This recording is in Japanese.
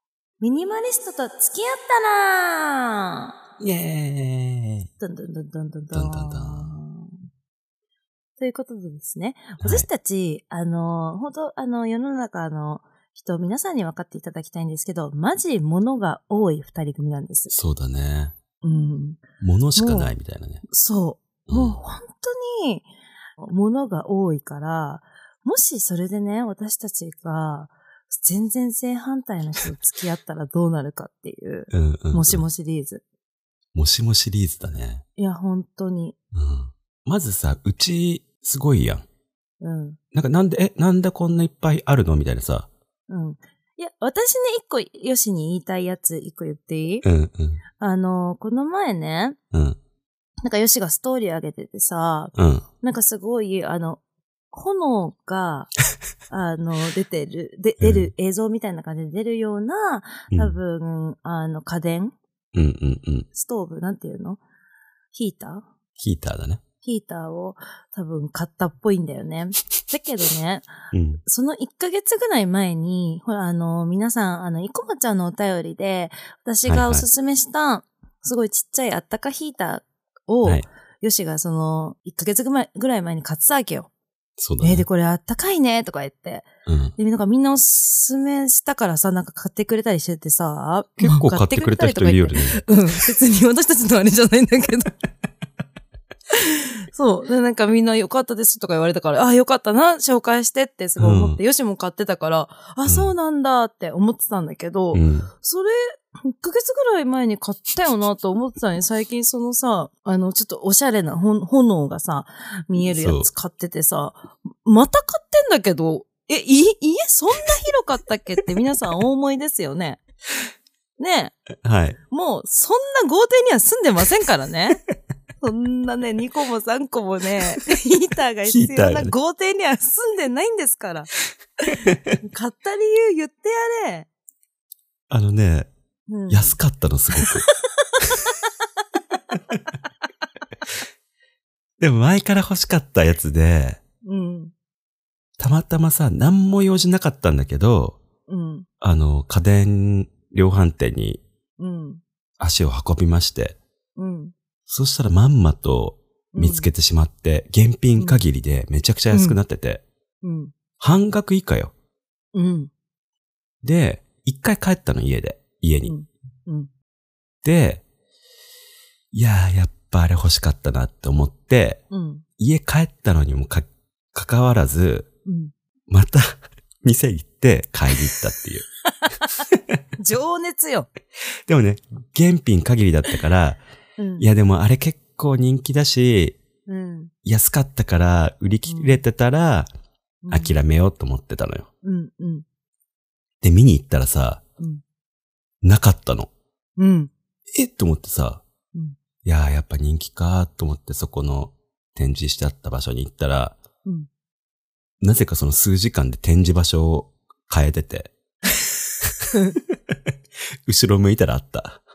ミニマリストと付き合ったらイェーイどんどんどんどんどんどん。どんどんどということでですね、私たち、あの、本当あの、世の中の人、皆さんに分かっていただきたいんですけど、マジ物が多い二人組なんです。そうだね。うん。物しかないみたいなね。そう。んもう本当に、物が多いから、もしそれでね、私たちが、全然正反対の人と付き合ったらどうなるかっていう、うんうんうん。もしもシリーズ。もしもシリーズだね。いや、本当に。うん。まずさ、うち、すごいやん。うん。なんかなんで、え、なんでこんないっぱいあるのみたいなさ。うん。いや、私ね、一個、よしに言いたいやつ、一個言っていいうんあの、この前ね、うん。うん。なんかよしがストーリー上げててさ、うん。なんかすごい、あの、炎 が、あの、出てる、で、出る映像みたいな感じで出るような、多分、あの、家電うんうんうん。ストーブなんていうのヒーターヒーターだね。ヒーターを多分買ったっぽいんだ よね。だけどね、うん。その1ヶ月ぐらい前に、ほら、あの、皆さん、あの、いこまちゃんのお便りで、私はいはがいおすすめした、すごいちっちゃいあったかヒーターを、はい。よしがその、1ヶ月ぐらいぐらい前に買ってたわけよ。そうだえー、ねで、。これあったかいね、とか言って。うん。で、なんかみんなおすすめしたからさ、なんか買ってくれたりしててさ。結構買ってくれた人いるよね。うん、別に私たちのあれじゃないんだけど。 そう。で、なんかみんな良かったですとか言われたから、あ、良かったな、紹介してってすごい思って、よしも買ってたから、んあ、そうなんだって思ってたんだけど、うん。それ、1ヶ月ぐらい前に買ったよなと思ってたのに、最近そのさ、あの、ちょっとおしゃれなほん炎がさ、見えるやそうつ買っててさ、また買ってんだけど、え、い、家そんな広かったっけって皆さんお思いですよね。ねえ。はい。もう、そんな豪邸には住んでませんからね。 そんなね、2個も3個も ね、ヒーターが必ヒータ要ーがなね豪邸には住んでないんです から。買った理由言ってやれ。あのね、うん、安かったの、すごく。 でも前から欲しかったやつで、うん。たまたまさ、何も用事なかったんだけど、うん。あの、家電量販店にうん。足を運びまして、うん。そしたらまんまと見つけてしまって、現品限りでめちゃくちゃ安くなってて、うん。半額以下よ。うん。で、一回帰ったの、家で。家に。うんうんで、いやー、やっぱあれ欲しかったなって思って、うん。家帰ったのにもか、かかわらず、うん。また、 店行って買いに行ったっていう。情熱よ。でもね、現品限りだったから、うん。いやでもあれ結構人気だし、うん。安かったから売り切れてたら、うん。諦めようと思ってたのよ。うん。うん。で、見に行ったらさ、うんなかったの。うん。えっと思ってさ、うんいやーやっぱ人気かーと思ってそこの展示してあった場所に行ったら、うんなぜかその数時間で展示場所を変えて て、後ろ向いたらあった。